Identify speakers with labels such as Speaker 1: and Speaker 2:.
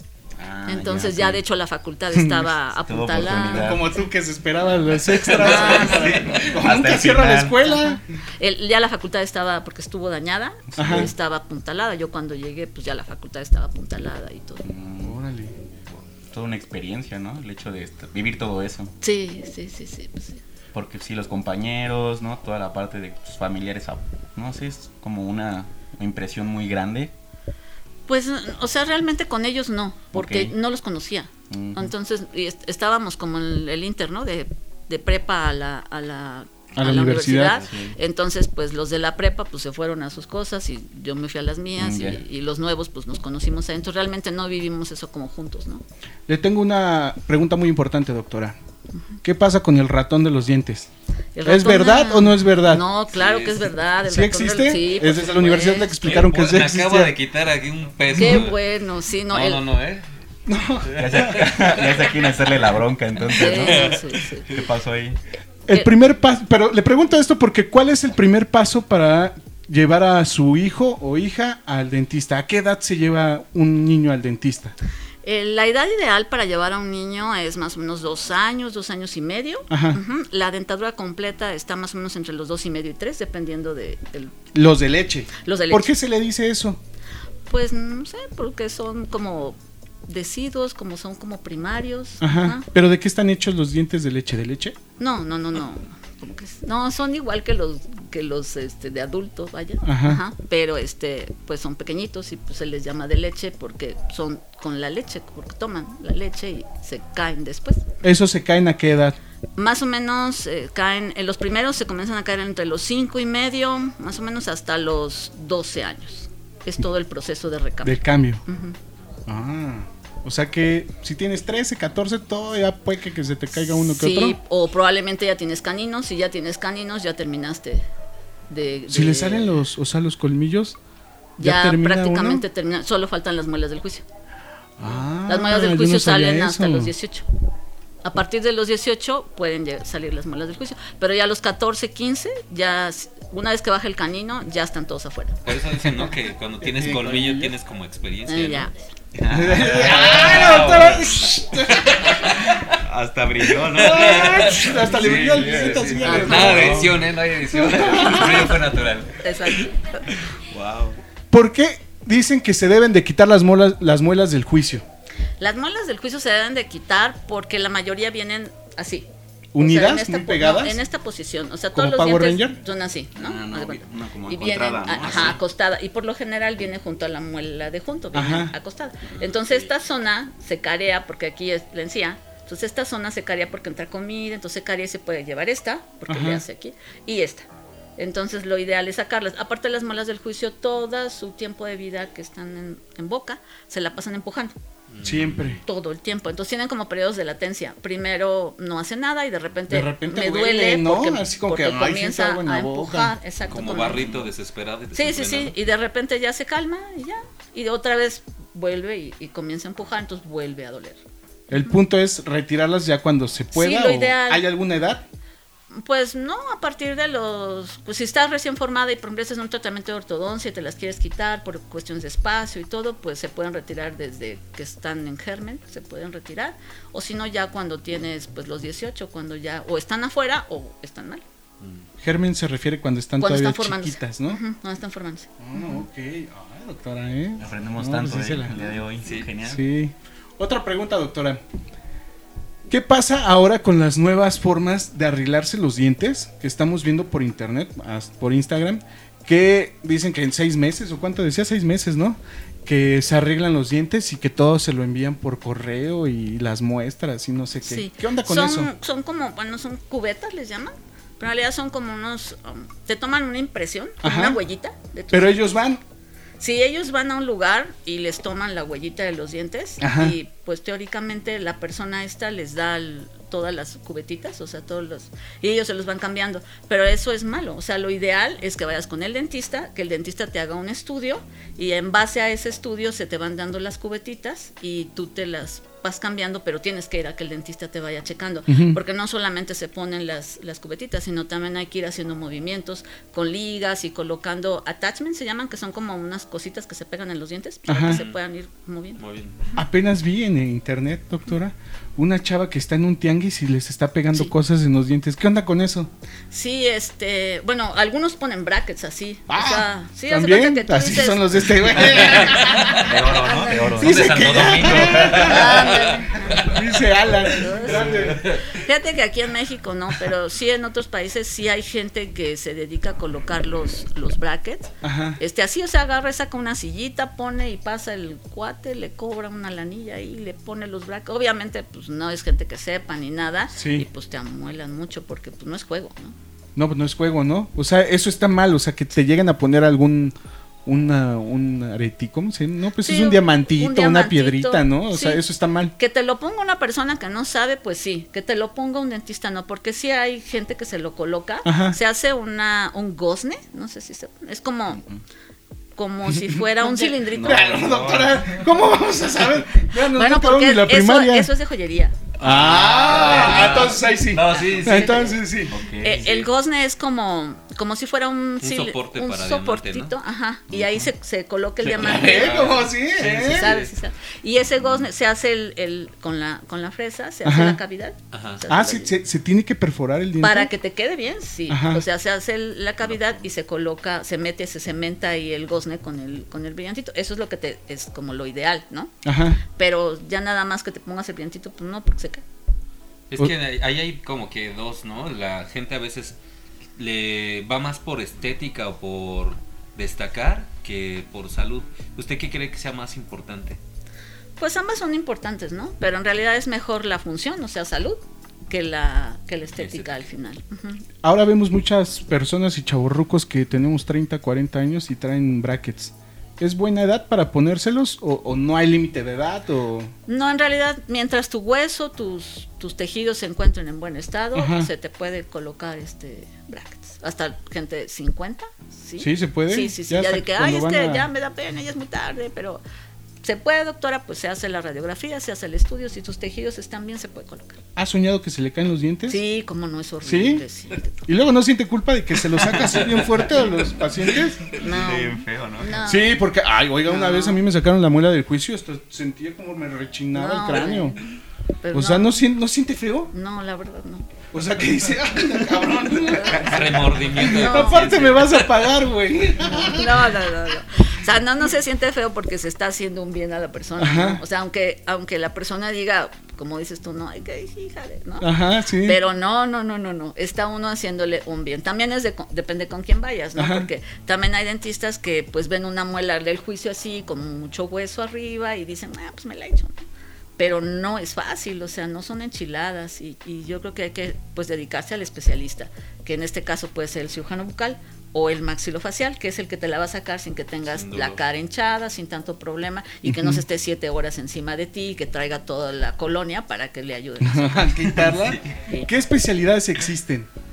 Speaker 1: Ah,
Speaker 2: Entonces ya,
Speaker 1: ya, sí.
Speaker 2: de hecho la facultad estaba
Speaker 1: Tuvo
Speaker 2: apuntalada.
Speaker 1: oportunidad.
Speaker 3: Como tú que se esperaban los extras.
Speaker 2: Ah,
Speaker 1: sí.
Speaker 3: Como
Speaker 1: Hasta
Speaker 3: nunca
Speaker 1: el
Speaker 3: cierra la
Speaker 1: final.
Speaker 3: escuela.
Speaker 2: El- ya la facultad estaba, porque estuvo dañada,
Speaker 3: Ajá.
Speaker 2: estaba apuntalada. Yo cuando llegué, pues ya la facultad estaba apuntalada y todo.
Speaker 1: Mm,
Speaker 3: Órale.
Speaker 1: Toda una experiencia, ¿no? El hecho de est- vivir todo eso.
Speaker 2: Sí, sí, sí, sí. pues sí.
Speaker 1: Porque sí, los compañeros, ¿no? Toda la parte de tus familiares, a- no sé, es como una impresión muy grande.
Speaker 2: Pues, o sea, realmente con ellos no, porque
Speaker 1: Ok.
Speaker 2: no los conocía.
Speaker 1: Ujú.
Speaker 2: Entonces y est- estábamos como en el interno De, de prepa a la, a la,
Speaker 3: A la universidad.
Speaker 1: Sí.
Speaker 2: Entonces, pues los de la prepa pues se fueron a sus cosas y yo me fui a las mías
Speaker 1: Mm, ya.
Speaker 2: y, y los nuevos pues nos conocimos ahí. Entonces realmente no vivimos eso como juntos, ¿no?
Speaker 3: Le tengo una pregunta muy importante, doctora. ¿Qué pasa con el ratón de los dientes?
Speaker 2: El
Speaker 3: ¿Es
Speaker 2: ratón,
Speaker 3: verdad
Speaker 2: ah,
Speaker 3: o no es verdad?
Speaker 2: No, claro
Speaker 4: Sí,
Speaker 2: que es
Speaker 4: sí.
Speaker 2: verdad. el
Speaker 3: ¿Sí
Speaker 2: ratón Ah, del-
Speaker 3: existe?
Speaker 2: sí, por
Speaker 3: es desde la universidad le
Speaker 2: supuesto.
Speaker 3: explicaron que sí
Speaker 4: Eh, Me
Speaker 3: existía.
Speaker 4: acabo de quitar aquí un peso.
Speaker 2: Qué bueno, sí,
Speaker 4: No,
Speaker 2: no. el-
Speaker 4: no, no, ¿eh?
Speaker 1: Ya sé, ya sé a quién hacerle la bronca, entonces, ¿no?
Speaker 2: sí, sí, sí.
Speaker 1: ¿Qué pasó ahí?
Speaker 3: El primer paso, pero le pregunto esto porque ¿cuál es el primer paso para llevar a su hijo o hija al dentista? ¿A qué edad se lleva un niño al dentista?
Speaker 2: Eh, la edad ideal para llevar a un niño es más o menos dos años, dos años y medio.
Speaker 3: Ajá.
Speaker 2: Ujú. La dentadura completa está más o menos entre los dos y medio y tres, dependiendo de, del-
Speaker 3: Los de leche.
Speaker 2: los del
Speaker 3: ¿Por qué se le dice eso?
Speaker 2: Pues no sé, porque son como decidos, como son como primarios.
Speaker 3: Ajá.
Speaker 2: Ajá.
Speaker 3: ¿Pero de qué están hechos los dientes de leche? ¿De leche?
Speaker 2: No, no, no, no. como que es- No, son igual que los que los este, de adultos, vaya.
Speaker 3: Ajá.
Speaker 2: Ajá, Pero este, pues son pequeñitos y pues se les llama de leche porque son con la leche, porque toman la leche y se caen después.
Speaker 3: ¿Eso se caen a qué edad?
Speaker 2: Más o menos eh, caen, en los primeros se comienzan a caer entre los 5 y medio, más o menos hasta los 12 años. Es todo el proceso de recambio.
Speaker 3: Del cambio.
Speaker 2: Ujú.
Speaker 3: Ah. O sea que si tienes 13, 14, todo ya puede que, que se te caiga uno que
Speaker 2: sí,
Speaker 3: otro.
Speaker 2: o probablemente ya tienes caninos, si ya tienes caninos ya terminaste de-
Speaker 3: Si le
Speaker 2: pues, de-
Speaker 3: salen los, o sea, los colmillos, ya,
Speaker 2: ya,
Speaker 3: termina
Speaker 2: prácticamente
Speaker 3: uno.
Speaker 2: termina, solo faltan las muelas del juicio.
Speaker 3: Ah,
Speaker 2: las muelas
Speaker 3: yo
Speaker 2: del
Speaker 3: no
Speaker 2: juicio
Speaker 3: sabía
Speaker 2: salen hasta
Speaker 3: eso.
Speaker 2: los 18. A partir de los 18 pueden lle- salir las muelas del juicio, pero ya a los 14, 15, ya s- una vez que baja el canino, ya están todos afuera.
Speaker 4: Por eso dicen, ¿no? Que cuando tienes
Speaker 1: Sí,
Speaker 4: colmillo
Speaker 1: colmillo.
Speaker 4: tienes como experiencia.
Speaker 2: Eh,
Speaker 4: ¿no?
Speaker 2: ya.
Speaker 4: Ah,
Speaker 1: Hasta brilló, ¿no?
Speaker 3: Hasta le brilló el
Speaker 1: Sí, sí,
Speaker 3: billete,
Speaker 1: sí.
Speaker 3: sí,
Speaker 2: Ah,
Speaker 3: güey.
Speaker 4: Nada de edición, ¿eh? No hay edición. El brillo fue natural.
Speaker 2: Exacto.
Speaker 1: Wow.
Speaker 3: ¿Por qué dicen que se deben de quitar las, molas, las muelas del juicio?
Speaker 2: Las muelas del juicio se deben de quitar porque la mayoría vienen así.
Speaker 3: ¿Unidas?
Speaker 2: en esta
Speaker 3: ¿Muy
Speaker 2: po-
Speaker 3: pegadas?
Speaker 2: no, en esta posición. O sea,
Speaker 3: ¿Como
Speaker 2: todos los
Speaker 3: Power
Speaker 2: dientes
Speaker 3: Ranger?
Speaker 2: son así, ¿no?
Speaker 1: Ah, no,
Speaker 2: Haz de cuenta.
Speaker 1: una como
Speaker 2: y vienen
Speaker 1: encontrada, ¿no?
Speaker 2: ajá,
Speaker 1: Así.
Speaker 2: acostada. Y por lo general viene junto a la muela de junto, viene
Speaker 3: Ajá.
Speaker 2: acostada. Entonces esta zona se carea porque aquí es la encía. Entonces esta zona se carea porque entra comida, entonces carea y se puede llevar esta, porque
Speaker 3: Ajá.
Speaker 2: le hace aquí, y esta. Entonces lo ideal es sacarlas. Aparte las muelas del juicio, todo su tiempo de vida que están en- en boca, se la pasan empujando
Speaker 3: Siempre.
Speaker 2: todo el tiempo. Entonces tienen como periodos de latencia. Primero no hace nada y de repente,
Speaker 3: De repente
Speaker 2: me
Speaker 3: duele,
Speaker 2: duele,
Speaker 3: ¿no?
Speaker 2: porque,
Speaker 3: Así como que,
Speaker 2: porque
Speaker 3: ay, siento
Speaker 2: comienza
Speaker 3: algo en la
Speaker 2: a empujar.
Speaker 3: boca.
Speaker 2: Exacto.
Speaker 4: Como
Speaker 2: con-
Speaker 4: barrito desesperado. y
Speaker 2: Sí, sí, sí.
Speaker 4: desenfrenado.
Speaker 2: Y de repente ya se calma y ya. Y de otra vez vuelve y, y comienza a empujar, entonces vuelve a doler.
Speaker 3: El punto es retirarlas ya cuando se pueda.
Speaker 2: lo
Speaker 3: o-
Speaker 2: ideal.
Speaker 3: ¿Hay alguna edad?
Speaker 2: Pues no, a partir de los... Pues si estás recién formada y progresas en un tratamiento de ortodoncia y te las quieres quitar por cuestiones de espacio y todo, pues se pueden retirar desde que están en germen, se pueden retirar. O si no, ya cuando tienes pues los 18, cuando ya o están afuera o están mal.
Speaker 3: Germen se refiere cuando están
Speaker 2: cuando
Speaker 3: todavía
Speaker 2: están formándose.
Speaker 3: chiquitas, ¿no?
Speaker 2: Ujú, cuando están formándose.
Speaker 3: Ah, ok. Ay, doctora, ¿eh?
Speaker 1: Aprendemos
Speaker 3: No,
Speaker 1: tanto
Speaker 3: pues sí
Speaker 1: de-
Speaker 3: se la-
Speaker 1: el día de hoy.
Speaker 4: Sí.
Speaker 1: Genial.
Speaker 3: Sí. Otra pregunta, doctora. ¿Qué pasa ahora con las nuevas formas de arreglarse los dientes que estamos viendo por internet, as- por Instagram? Que dicen que en seis meses, o cuánto decía, seis meses, ¿no? Que se arreglan los dientes y que todos se lo envían por correo y las muestras y no sé qué.
Speaker 2: Sí.
Speaker 3: ¿Qué onda con
Speaker 2: son,
Speaker 3: eso?
Speaker 2: Son como, bueno, son cubetas, les llaman. Pero en realidad son como unos... um, te toman una impresión, como
Speaker 3: Ajá.
Speaker 2: una huellita de tus
Speaker 3: Pero ellos van.
Speaker 2: Si ellos van a un lugar y les toman la huellita de los dientes
Speaker 3: Ajá.
Speaker 2: y pues teóricamente la persona esta les da l- todas las cubetitas, o sea, todos los y ellos se los van cambiando, pero eso es malo, o sea, lo ideal es que vayas con el dentista, que el dentista te haga un estudio y en base a ese estudio se te van dando las cubetitas y tú te las vas cambiando, pero tienes que ir a que el dentista te vaya checando,
Speaker 3: Ujú.
Speaker 2: porque no solamente se ponen las, las cubetitas, sino también hay que ir haciendo movimientos con ligas y colocando attachments, se llaman, que son como unas cositas que se pegan en los dientes para
Speaker 3: Ajá.
Speaker 2: que se puedan ir moviendo.
Speaker 4: Muy bien.
Speaker 3: Apenas vi en internet, doctora, una chava que está en un tianguis y les está pegando
Speaker 2: Sí.
Speaker 3: cosas en los dientes. ¿Qué onda con eso?
Speaker 2: Sí, este, bueno, algunos ponen brackets así. o
Speaker 3: Ah,
Speaker 2: sea, sí, hace
Speaker 3: también.
Speaker 2: cuenta que tú
Speaker 3: Así
Speaker 2: dices,
Speaker 3: son los de este güey.
Speaker 1: De oro, ¿no? De oro.
Speaker 3: Sí,
Speaker 4: ¿Dónde
Speaker 3: se
Speaker 4: Santo
Speaker 3: quedan.
Speaker 4: Domingo?
Speaker 2: "Ándale".
Speaker 3: Dice Alan. grande.
Speaker 2: Fíjate que aquí en México no, pero sí en otros países sí hay gente que se dedica a colocar los, los brackets.
Speaker 3: Ajá.
Speaker 2: Este, así, o sea, agarra, y saca una sillita, pone y pasa el cuate, le cobra una lanilla y le pone los brackets. Obviamente, pues no es gente que sepa ni nada.
Speaker 3: Sí.
Speaker 2: Y pues te amuelan mucho porque pues no es juego, ¿no?
Speaker 3: No, pues no es juego, ¿no? O sea, eso está mal. O sea, que te lleguen a poner algún. Una, un areti, ¿cómo se llama? No, pues
Speaker 2: Sí,
Speaker 3: es un
Speaker 2: un-
Speaker 3: diamantito,
Speaker 2: un
Speaker 3: una
Speaker 2: diamantito.
Speaker 3: piedrita, ¿no? O
Speaker 2: Sí.
Speaker 3: sea, eso está mal.
Speaker 2: Que te lo ponga una persona que no sabe, pues sí. Que te lo ponga un dentista, no. Porque sí hay gente que se lo coloca.
Speaker 3: Ajá.
Speaker 2: Se hace una, un gozne, no sé si se... Es como... Como si fuera un cilindrito.
Speaker 3: Claro, doctora, ¿cómo vamos a saber? Ya nos
Speaker 2: Bueno,
Speaker 3: no acabamos
Speaker 2: porque
Speaker 3: ni la
Speaker 2: es- eso,
Speaker 3: primaria.
Speaker 2: eso es de joyería.
Speaker 3: Ah, entonces ahí sí.
Speaker 4: No, sí, sí.
Speaker 3: Entonces sí.
Speaker 1: Ok.
Speaker 2: Eh, El gozne es como, como si fuera un, sil-
Speaker 4: soporte
Speaker 2: un
Speaker 4: para
Speaker 2: soportito,
Speaker 4: diamante, ¿no?
Speaker 2: ajá, y ahí se, se coloca el diamante.
Speaker 4: Ah,
Speaker 3: ¿Eh? ¿Cómo así?
Speaker 2: Sí
Speaker 3: ¿Eh?
Speaker 2: sabes, sí sabes. Y ese gozne se hace el, el- con, la, con la fresa, se
Speaker 3: Ajá.
Speaker 2: hace la cavidad.
Speaker 4: Ajá.
Speaker 2: se hace
Speaker 3: Ah,
Speaker 2: la-
Speaker 3: sí, se, se tiene que perforar el diente.
Speaker 2: Para que te quede bien, sí.
Speaker 3: Ajá.
Speaker 2: O sea, se hace el- la cavidad y se coloca, se mete, se cementa ahí el gozne con el, con el brillantito. Eso es lo que te, es como lo ideal, ¿no?
Speaker 3: Ajá.
Speaker 2: Pero ya nada más que te pongas el brillantito, pues no, porque se cae.
Speaker 4: Es que ahí ahí hay como que dos, ¿no? La gente a veces le va más por estética o por destacar que por salud. ¿Usted qué cree que sea más importante?
Speaker 2: Pues ambas son importantes, ¿no? Pero en realidad es mejor la función, o sea, salud, que la, que la estética al final. Ujú.
Speaker 3: Ahora vemos muchas personas y chavorrucos que tenemos 30, 40 años y traen brackets. ¿Es buena edad para ponérselos o, o no hay límite de edad? O...
Speaker 2: No, en realidad, mientras tu hueso, tus, tus tejidos se encuentren en buen estado,
Speaker 3: Ajá.
Speaker 2: se te puede colocar este brackets. Hasta gente de 50, ¿sí?
Speaker 3: ¿Sí se puede?
Speaker 2: Sí, sí, sí.
Speaker 3: Ya
Speaker 2: Ya,
Speaker 3: hasta
Speaker 2: de que,
Speaker 3: cuando
Speaker 2: ay, es
Speaker 3: van
Speaker 2: que
Speaker 3: a-
Speaker 2: ya me da pena, ya es muy tarde, pero se puede, doctora, pues se hace la radiografía, se hace el estudio, si tus tejidos están bien, se puede colocar.
Speaker 3: ¿Ha soñado que se le caen los dientes?
Speaker 2: Sí, como no es horrible. ¿Sí?
Speaker 3: ¿Y luego no siente culpa de que se los saca así bien fuerte a los pacientes?
Speaker 2: No.
Speaker 4: Bien feo, ¿no?
Speaker 2: no.
Speaker 3: Sí, porque, ay, oiga, una
Speaker 2: Ah. No.
Speaker 3: vez a mí me sacaron la muela del juicio, hasta sentía como me rechinaba
Speaker 2: No,
Speaker 3: el cráneo.
Speaker 2: pero
Speaker 3: O sea, no, sien- no siente feo.
Speaker 2: No, la verdad no.
Speaker 3: O sea, que dice, ay, no, cabrón.
Speaker 4: Remordimiento. de
Speaker 2: No.
Speaker 3: Aparte
Speaker 4: conciencia.
Speaker 3: me vas a pagar, güey.
Speaker 2: No, no, no, no. O sea, no, no se siente feo porque se está haciendo un bien a la persona.
Speaker 3: Ajá.
Speaker 2: ¿no? O sea, aunque, aunque la persona diga, como dices tú, no, ay, que híjale, ¿no?
Speaker 3: Ajá, sí.
Speaker 2: Pero no, no, no, no, no. Está uno haciéndole un bien. También es de, co- depende con quién vayas, ¿no?
Speaker 3: Ajá.
Speaker 2: Porque también hay dentistas que pues ven una muela del juicio así, con mucho hueso arriba y dicen, ah, pues me la he hecho. ¿no? Pero no es fácil, o sea, no son enchiladas y, y yo creo que hay que pues dedicarse al especialista, que en este caso puede ser el cirujano bucal o el maxilofacial, que es el que te la va a sacar sin que tengas
Speaker 4: Sin
Speaker 2: la
Speaker 4: dolor.
Speaker 2: cara hinchada, sin tanto problema y que no se esté siete horas encima de ti y que traiga toda la colonia para que le ayude.
Speaker 3: quitarla. ¿Qué especialidades existen?